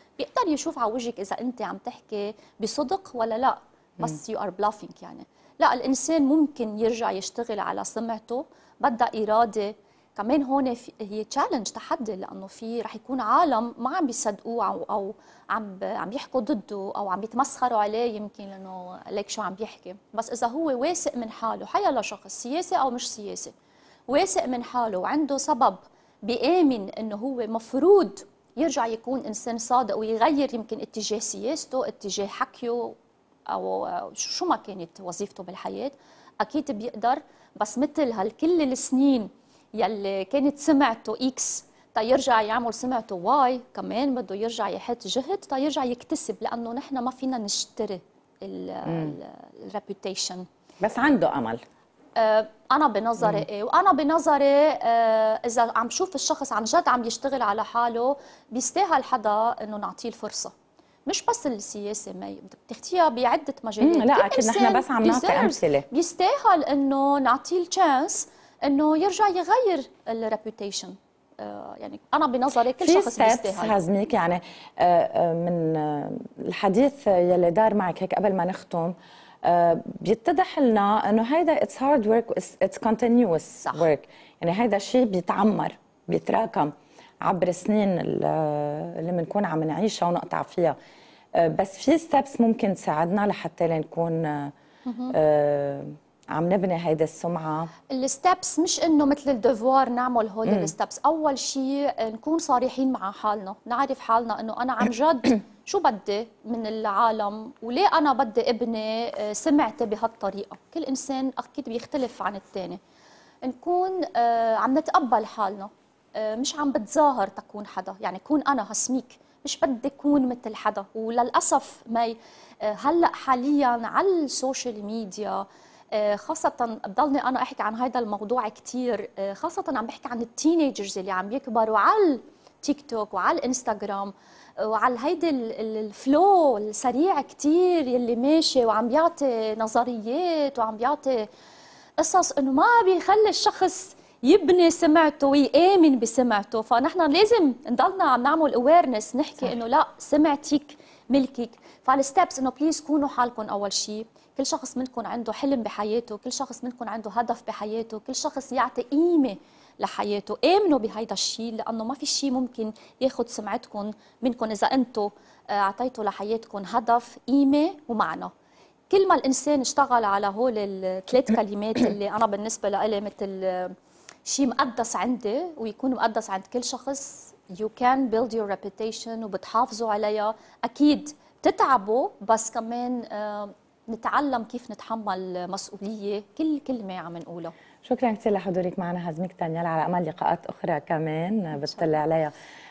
بيقدر يشوف على وجهك إذا أنت عم تحكي بصدق ولا لا. بس يو ار بلافينج يعني. لا الإنسان ممكن يرجع يشتغل على سمعته بدها إرادة كمان هون هي تشالنج تحدي لأنه في رح يكون عالم ما عم بيصدقوه أو أو عم عم يحكوا ضده أو عم يتمسخروا عليه يمكن لأنه ليك شو عم بيحكي. بس إذا هو واثق من حاله حيا شخص سياسي أو مش سياسي واثق من حاله وعنده سبب بيآمن إنه هو مفروض يرجع يكون إنسان صادق ويغير يمكن اتجاه سياسته اتجاه حكيه أو شو ما كانت وظيفته بالحياة أكيد بيقدر. بس مثل هالكل السنين يلي كانت سمعته إكس تا يرجع يعمل سمعته واي كمان بده يرجع يحط جهد تا يرجع يكتسب لأنه نحن ما فينا نشتري الريبيوتيشن بس عنده أمل. آه أنا بنظري إيه وأنا بنظري آه إذا عم شوف الشخص عن جد عم يشتغل على حاله بيستاهل حدا إنه نعطيه الفرصة. مش بس السياسة ما بتاخذيها بعدة مجالات. لا أكيد نحن بس عم نعطي أمثلة. بيستاهل إنه نعطيه الشانس إنه يرجع يغير الريبيوتيشن آه، يعني أنا بنظري كل شخص بيستاهل. هزميك يعني آه، آه، من الحديث يلي دار معك هيك قبل ما نختم بيتضح لنا إنه هيدا اتس هارد ورك اتس كونتينيوس ورك يعني هيدا شيء بيتعمر بيتراكم عبر السنين اللي بنكون عم نعيشها ونقطع فيها. بس في ستبس ممكن تساعدنا لحتى نكون عم نبني هيدي السمعة؟ الستبس مش إنه مثل الديفوار نعمل هول الستبس. أول شيء نكون صريحين مع حالنا نعرف حالنا إنه أنا عن جد شو بدي من العالم وليه أنا بدي ابني آه، سمعتي بهالطريقة. كل إنسان أكيد بيختلف عن الثاني نكون آه، عم نتقبل حالنا آه، مش عم بتظاهر تكون حدا. يعني كون أنا هسميك مش بدي اكون مثل حدا. وللأسف مي هلأ حاليا على السوشيال ميديا خاصة بضلني أنا أحكي عن هذا الموضوع كثير خاصة عم بحكي عن التينيجرز اللي عم يكبروا على التيك توك وعلى الإنستغرام وعلى هيدي الفلو السريع كثير يلي ماشي وعم بيعطي نظريات وعم بيعطي قصص إنه ما بيخلي الشخص يبني سمعته ويآمن بسمعته. فنحن لازم نضلنا عم نعمل اويرنس نحكي إنه لا سمعتك ملكك. فالستبس إنه بليز كونوا حالكم أول شيء كل شخص منكم عنده حلم بحياته كل شخص منكم عنده هدف بحياته كل شخص يعطي قيمة لحياته. آمنوا بهيدا الشيء لأنه ما في شيء ممكن ياخذ سمعتكم منكم إذا أنتم آه، أعطيتوا لحياتكم هدف قيمة ومعنى. كل ما الإنسان اشتغل على هول الثلاث كلمات اللي أنا بالنسبة لي مثل آه، شيء مقدس عندي ويكون مقدس عند كل شخص you can build your reputation وبتحافظوا عليها. أكيد تتعبوا بس كمان آه، نتعلم كيف نتحمل مسؤولية كل كلمة عم نقولها. شكرا كثير لحضورك معنا هزمك تانيال على أمل لقاءات أخرى كمان. بتطلع عليها